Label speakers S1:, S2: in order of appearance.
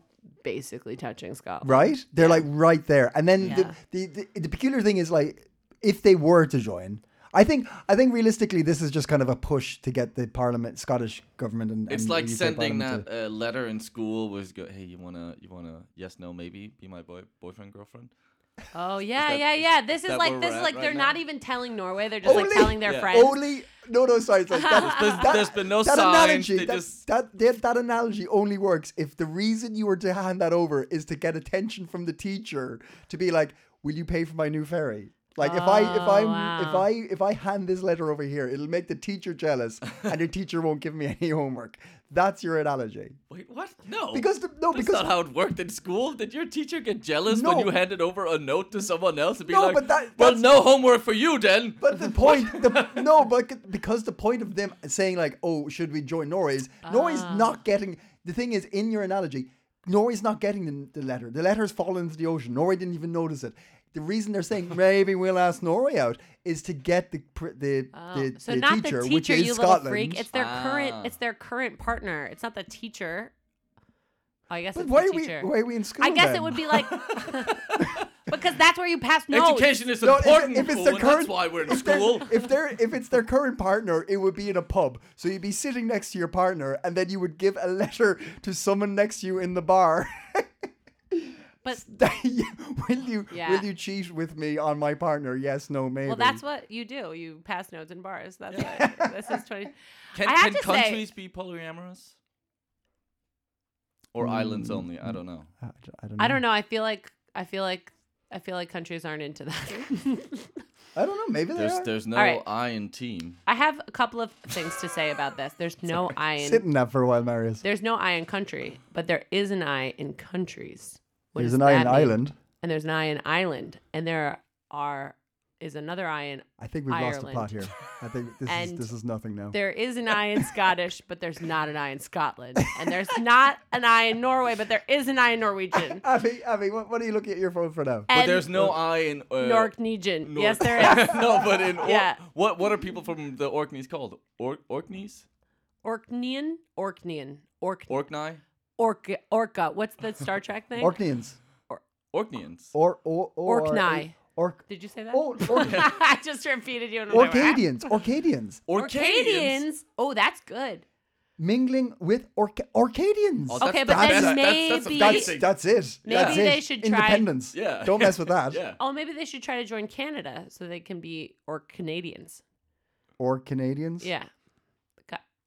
S1: basically touching Scotland.
S2: right? They're like right there. And then
S1: Yeah.
S2: the, the, the the peculiar thing is like if they were to join, I think I think realistically this is just kind of a push to get the parliament, Scottish government, and
S3: It's
S2: and
S3: like
S2: UK
S3: sending
S2: parliament
S3: that uh, letter in school was go, hey, you wanna, you wanna, yes, no, maybe, be my boy, boyfriend, girlfriend.
S1: Oh yeah,
S3: that-
S1: yeah,
S3: is
S1: yeah. This is
S3: that
S1: like
S3: where
S1: this
S3: we're at
S1: is like
S3: right
S1: they're
S3: now?
S1: not even telling Norway. They're just
S2: Only-
S1: like telling their
S3: Yeah.
S2: to-
S1: friends.
S2: only. No, no, sorry, sorry. That,
S3: There's,
S2: that-
S3: there's been no
S2: that
S3: signs.
S2: analogy,
S3: they
S2: that,
S3: just
S2: that, that that analogy only works if the reason you were to hand that over is to get attention from the teacher to be like, "Will you pay for my new ferry?" Like if I if
S1: Oh,
S2: I if
S1: wow.
S2: I if I hand this letter over here, it'll make the teacher jealous, and your teacher won't give me any homework. That's your analogy.
S3: Wait, what? No.
S2: Because the, no,
S3: That's
S2: because
S3: not how it worked in school. Did your teacher get jealous when
S2: No.
S3: you handed over a note to someone else and be
S2: No,
S3: like,
S2: but that-
S3: "Well,
S2: that's-
S3: no homework for you then."
S2: But the point, the, no, but c- because the point of them saying like, "Oh, should we join Norway?" is Norway's
S1: Ah.
S2: not getting. The thing is, in your analogy, Norway's not getting the, the letter. The letter's fallen into the ocean. Norway didn't even notice it. The reason they're saying maybe we'll ask Norway out is to get the pr- the,
S1: Oh,
S2: the,
S1: so
S2: the
S1: not
S2: teacher,
S1: the
S2: which
S1: teacher,
S2: is
S1: you little
S2: Scotland.
S1: freak. It's their
S3: Ah.
S1: current. It's their current partner. It's not the teacher. Oh, I guess
S2: but
S1: it's
S2: why
S1: the
S2: are we
S1: teacher.
S2: why are we in school?
S1: I guess
S2: then?
S1: it would be like because that's where you pass notes.
S3: Education is
S2: No, if it-
S3: important.
S2: if it's
S3: Owen,
S2: the current-
S3: that's why we're in
S2: if they're-
S3: school.
S2: If they're if it's their current partner, it would be in a pub. So you'd be sitting next to your partner, and then you would give a letter to someone next to you in the bar.
S1: But
S2: will you
S1: Yeah.
S2: will you cheat with me on my partner? Yes, no, maybe.
S1: well, that's what you do. You pass notes in bars. That's what this is twenty.
S3: Can,
S1: I have
S3: can
S1: to say-
S3: countries be polyamorous? Or islands
S2: Mm.
S3: only? I don't know.
S2: I don't- I don't know.
S1: I don't know. I feel like I feel like I feel like countries aren't into that.
S2: I don't know. Maybe they
S3: There's
S2: are.
S3: there's no
S1: right.
S3: I in team.
S1: I have a couple of things to say about this. There's no I in
S2: Sit in that for a while, Marius.
S1: There's no I in country, but there is an I in countries. What
S2: There's
S1: does
S2: an eye
S1: that
S2: in
S1: mean?
S2: Ireland.
S1: And there's an I in island. And there are is another I in
S2: I think we've lost the plot
S1: Ireland.
S2: here. I think this is
S1: And
S2: this is nothing now.
S1: there is an I in Scottish, but there's not an I in Scotland. And there's not an I in Norway, but there is an I in Norwegian.
S2: Abby, Abby, what, what are you looking at your phone for now?
S3: But
S1: And
S3: there's no I in uh,
S1: Norwegian.
S3: Nor-
S1: Yes, there is.
S3: no, but in Or-
S1: Yeah.
S3: what what are people from the Orkneys called? Or- Orkneys?
S1: Orkneyan? Orkneyan. Ork
S3: Orkney?
S1: Orca Orca. What's the Star Trek thing?
S2: Orkneys.
S3: Orkneys.
S2: Or or or
S1: Orkney.
S2: Ork.
S1: Did you say that?
S2: Oh, Ork-
S1: I just repeated you. and I'm like,
S2: Orcadians, Orcadians,
S3: Orcadians.
S1: Orcadians. Oh, that's good.
S2: mingling with Orca- Orcadians.
S3: Oh, that's
S1: Okay,
S3: the
S1: but
S2: then
S3: best. that's, that's
S1: maybe-
S2: that's
S3: amazing.
S2: that's it.
S1: Maybe
S2: that's
S1: they
S2: it.
S1: should try-
S2: independence.
S3: Yeah.
S2: don't mess with that.
S3: yeah.
S1: Oh, maybe they should try to join Canada so they can be or Canadians.
S2: Or Canadians.
S1: Yeah. Ca-